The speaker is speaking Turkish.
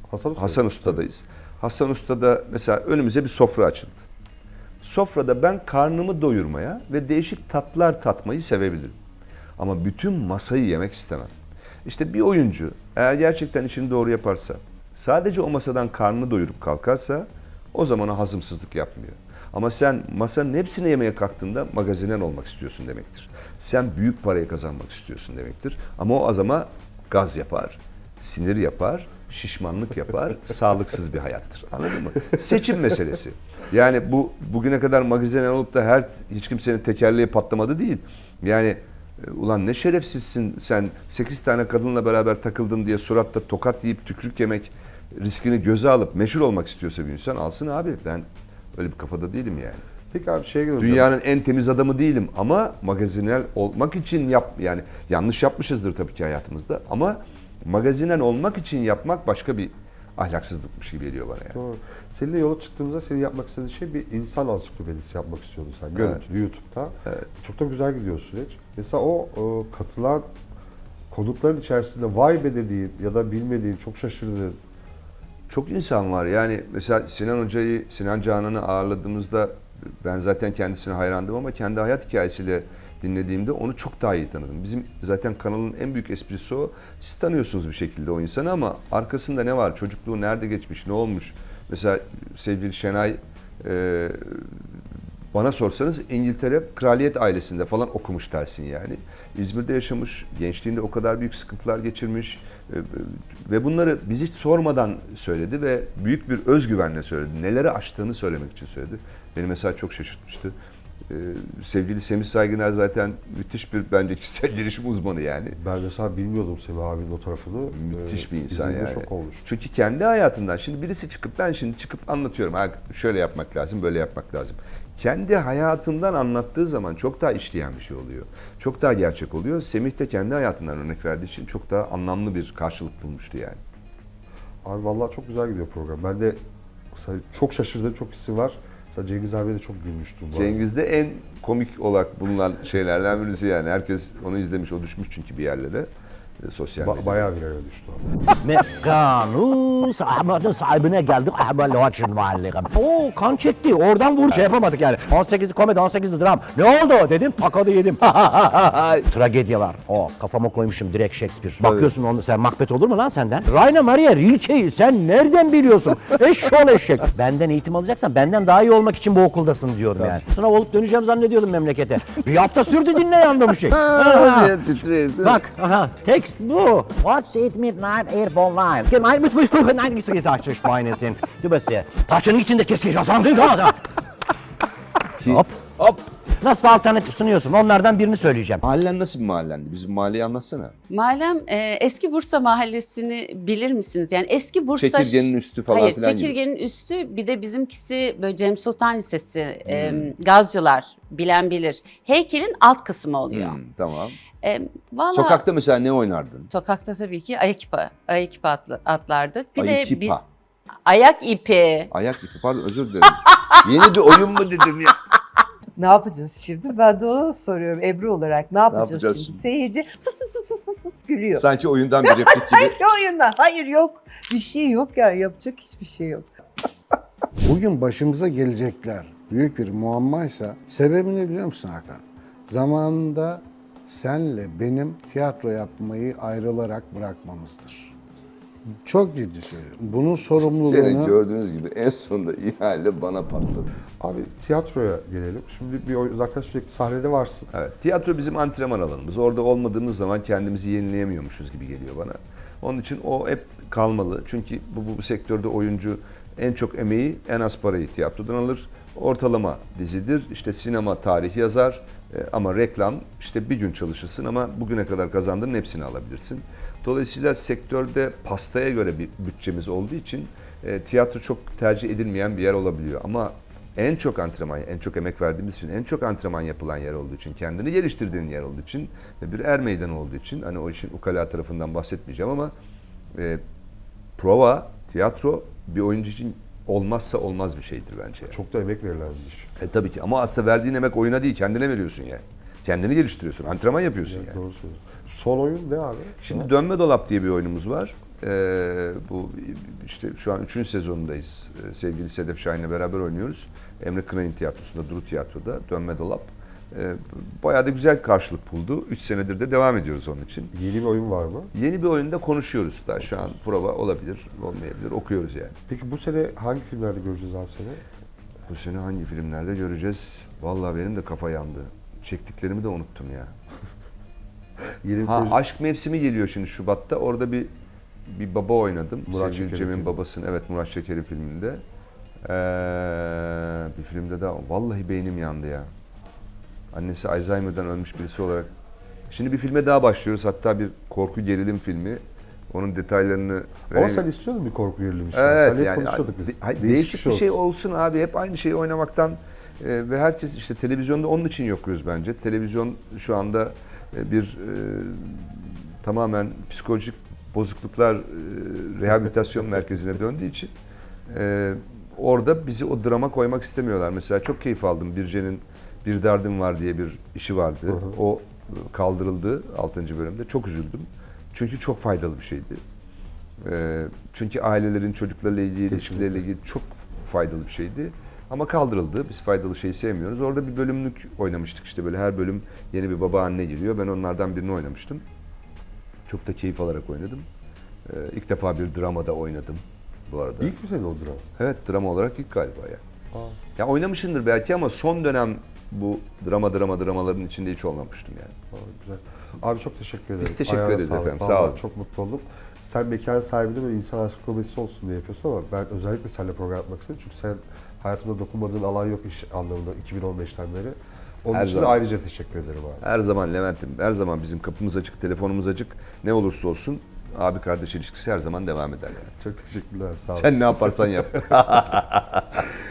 Hasan Usta. Hasan Usta'dayız. Hasan Usta'da mesela önümüze bir sofra açıldı. Sofrada ben karnımı doyurmaya ve değişik tatlar tatmayı sevebilirim. Ama bütün masayı yemek istemem. İşte bir oyuncu eğer gerçekten işini doğru yaparsa, sadece o masadan karnını doyurup kalkarsa o zaman o hazımsızlık yapmıyor. Ama sen masanın hepsini yemeye kalktığında magazinen olmak istiyorsun demektir. Sen büyük parayı kazanmak istiyorsun demektir. Ama o azama gaz yapar, sinir yapar, şişmanlık yapar, sağlıksız bir hayattır. Anladın mı? Seçim meselesi. Yani bu bugüne kadar magazinen olup da her hiç kimsenin tekerleği patlamadı değil. Yani e, ulan ne şerefsizsin sen 8 tane kadınla beraber takıldın diye suratta tokat yiyip tükürük yemek riskini göze alıp meşhur olmak istiyorsa bir insan alsın abi. Ben öyle bir kafada değilim yani. Peki abi şeye gelelim. Dünyanın en temiz adamı değilim ama magazinel olmak için yap yani yanlış yapmışızdır tabii ki hayatımızda ama magazinel olmak için yapmak başka bir ahlaksızlıkmış gibi geliyor bana yani. Doğru. Seninle yola çıktığımızda senin yapmak istediğin şey bir insan ansiklopedisi yapmak istiyordun sen. Görüntülü YouTube'da. Çok da güzel gidiyor süreç. Mesela o, o katılan konukların içerisinde vay be dediğin ya da bilmediğin, çok şaşırdığın Çok insan var yani mesela Sinan Hoca'yı, Sinan Canan'ı ağırladığımızda ben zaten kendisine hayrandım ama kendi hayat hikayesiyle dinlediğimde onu çok daha iyi tanıdım. Bizim zaten kanalın en büyük esprisi o. Siz tanıyorsunuz bir şekilde o insanı ama arkasında ne var? Çocukluğu nerede geçmiş? Ne olmuş? Mesela sevgili Şenay e, bana sorsanız İngiltere kraliyet ailesinde falan okumuş dersin yani. İzmir'de yaşamış, gençliğinde o kadar büyük sıkıntılar geçirmiş. E, Ve bunları biz hiç sormadan söyledi ve büyük bir özgüvenle söyledi. Neleri aştığını söylemek için söyledi. Beni mesela çok şaşırtmıştı. Ee, sevgili Semih Saygıner zaten müthiş bir bence kişisel gelişim uzmanı yani. Ben mesela bilmiyordum Semih abinin o tarafını. Müthiş Ee, bir insan izlediğimde yani. şok olmuş. Çünkü kendi hayatından şimdi birisi çıkıp ben şimdi çıkıp anlatıyorum. Ha, şöyle yapmak lazım, böyle yapmak lazım. Kendi hayatından anlattığı zaman çok daha işleyen bir şey oluyor. Çok daha gerçek oluyor. Semih de kendi hayatından örnek verdiği için çok daha anlamlı bir karşılık bulmuştu yani. Abi vallahi çok güzel gidiyor program. Ben de mesela çok şaşırdığım çok isim var. Mesela Cengiz abiye de çok gülmüştüm. bu. Cengiz de en komik olarak bulunan şeylerden birisi yani. Herkes onu izlemiş, o düşmüş çünkü bir yerlere. E, Sosyal Ba- bayağı virale düştü abi. Mekanus Ahmet'in sahibine geldik Ahmet Lovaç'ın muallikim. Oo kan çekti oradan vur şey yapamadık yani. 18'li komedi 18'li dram. Ne oldu dedim tokadı yedim. Tragedya var. O kafama koymuşum direkt Shakespeare. Bakıyorsun onu sen Macbeth olur mu lan senden? Raina Maria Rilke'yi sen nereden biliyorsun? Eşşoğlu eşek. Benden eğitim alacaksan benden daha iyi olmak için bu okuldasın diyorum yani. Sınav olup döneceğim zannediyordum memlekete. Bir hafta sürdü dinle yandım şey. Bak, aha, text bu. What's it midnight airphone line? Gemein mit mich durch ein Geschichte meine sind. Du bist ya. Taşın içinde keski değil ha. Hop. Hop! Nasıl alternatif sunuyorsun? Onlardan birini söyleyeceğim. Mahallen nasıl bir mahallendi? Bizim mahalleyi anlatsana. Mahallem e, eski Bursa mahallesini bilir misiniz? Yani eski Bursa... Çekirgenin üstü falan Hayır, filan gibi. çekirgenin üstü bir de bizimkisi böyle Cem Sultan Lisesi, e, Gazcılar bilen bilir. Heykelin alt kısmı oluyor. Hmm, tamam. E, vallahi Sokakta mesela ne oynardın? Sokakta tabii ki ayak ipi, ayak ipi atla- atlardık. Bir Ayak de ipi. bir, ayak ipi. Ayak ipi pardon özür dilerim. Yeni bir oyun mu dedim ya? Ne yapacağız şimdi? Ben de onu soruyorum Ebru olarak. Ne yapacağız, yapacağız şimdi? şimdi? Seyirci gülüyor. Sanki oyundan bir replik gibi. Hayır oyundan. Hayır yok. Bir şey yok ya. Yapacak hiçbir şey yok. Bugün başımıza gelecekler büyük bir muammaysa sebebi ne biliyor musun Hakan? Zamanında senle benim tiyatro yapmayı ayrılarak bırakmamızdır. Çok ciddi söylüyorum. Bunun Senin sorumluluğunu gördüğünüz gibi en sonunda ihale bana patladı. Abi tiyatroya gelelim. Şimdi bir oyun, zaten sürekli sahnede varsın. Evet, tiyatro bizim antrenman alanımız. Orada olmadığımız zaman kendimizi yenileyemiyormuşuz gibi geliyor bana. Onun için o hep kalmalı. Çünkü bu, bu, bu sektörde oyuncu en çok emeği, en az parayı tiyatrodan alır. Ortalama dizidir. İşte sinema tarih yazar E, ama reklam işte bir gün çalışırsın ama bugüne kadar kazandığın hepsini alabilirsin. Dolayısıyla sektörde pastaya göre bir bütçemiz olduğu için e, tiyatro çok tercih edilmeyen bir yer olabiliyor. Ama en çok antrenman, en çok emek verdiğimiz için, en çok antrenman yapılan yer olduğu için, kendini geliştirdiğin yer olduğu için ve bir er meydanı olduğu için, hani o işin ukala tarafından bahsetmeyeceğim ama e, prova, tiyatro bir oyuncu için olmazsa olmaz bir şeydir bence. yani. Çok da emek verilen bir iş. E tabii ki ama aslında verdiğin emek oyuna değil, kendine veriyorsun yani. Kendini geliştiriyorsun, antrenman yapıyorsun yani. Doğru söylüyorsun. Son oyun ne abi? Şimdi Dönme Dolap diye bir oyunumuz var. Ee, bu işte şu an 3. sezonundayız. Ee, sevgili Sedef Şahin'le beraber oynuyoruz. Emre Kınay'ın tiyatrosunda, Duru Tiyatro'da Dönme Dolap. Ee, bayağı da güzel karşılık buldu. 3 senedir de devam ediyoruz onun için. Yeni bir oyun var mı? Yeni bir oyunda konuşuyoruz daha. Şu an prova olabilir, olmayabilir. Okuyoruz yani. Peki bu sene hangi filmlerde göreceğiz abi seni? Bu sene hangi filmlerde göreceğiz? Vallahi benim de kafa yandı. Çektiklerimi de unuttum ya. Yeni bir Ha proje- Aşk Mevsimi geliyor şimdi Şubat'ta. Orada bir bir baba oynadım. Murat Sevgili Şeker'in Cem'in filmi. babasının evet Murat Şeker'in filminde. Ee, bir filmde daha vallahi beynim yandı ya. Annesi Alzheimer'dan ölmüş birisi olarak. Şimdi bir filme daha başlıyoruz. Hatta bir korku gerilim filmi. Onun detaylarını Ama sen istiyordun bir korku gerilim işi. Evet Sen hep konuşuyorduk biz. de- hayır, değişik, bir şey olsun abi. Hep aynı şeyi oynamaktan e, ve herkes işte televizyonda onun için yapıyoruz bence. Televizyon şu anda e, bir e, tamamen psikolojik bozukluklar e, rehabilitasyon merkezine döndüğü için e, orada bizi o drama koymak istemiyorlar. Mesela çok keyif aldım. Birce'nin Bir Derdim Var diye bir işi vardı. O kaldırıldı 6. bölümde. Çok üzüldüm. Çünkü çok faydalı bir şeydi. Ee, çünkü ailelerin çocuklarla ilgili, ilişkileriyle ilgili çok faydalı bir şeydi. Ama kaldırıldı. Biz faydalı şeyi sevmiyoruz. Orada bir bölümlük oynamıştık işte böyle her bölüm yeni bir baba anne giriyor. Ben onlardan birini oynamıştım. Çok da keyif alarak oynadım. Ee, ilk defa bir dramada oynadım bu arada. İlk mi senin o drama? Evet drama olarak ilk galiba ya. Ya oynamışımdır belki ama son dönem bu drama drama dramaların içinde hiç olmamıştım yani. Aa, güzel. Abi çok teşekkür ederim. Biz teşekkür Ayağına ederiz sağlık. efendim, sağ Vallahi olun. Çok mutlu oldum. sen mekan sahibinin ve insan aşkı komedisi olsun diye yapıyorsun ama ben özellikle seninle program yapmak istedim. Çünkü sen hayatımda dokunmadığın alan yok iş anlamında 2015'ten beri. Onun Her için de zaman. ayrıca teşekkür ederim abi. Her zaman Levent'im, her zaman bizim kapımız açık, telefonumuz açık. Ne olursa olsun abi kardeş ilişkisi her zaman devam eder yani. Çok teşekkürler. Sağ olun. Sen ne yaparsan yap.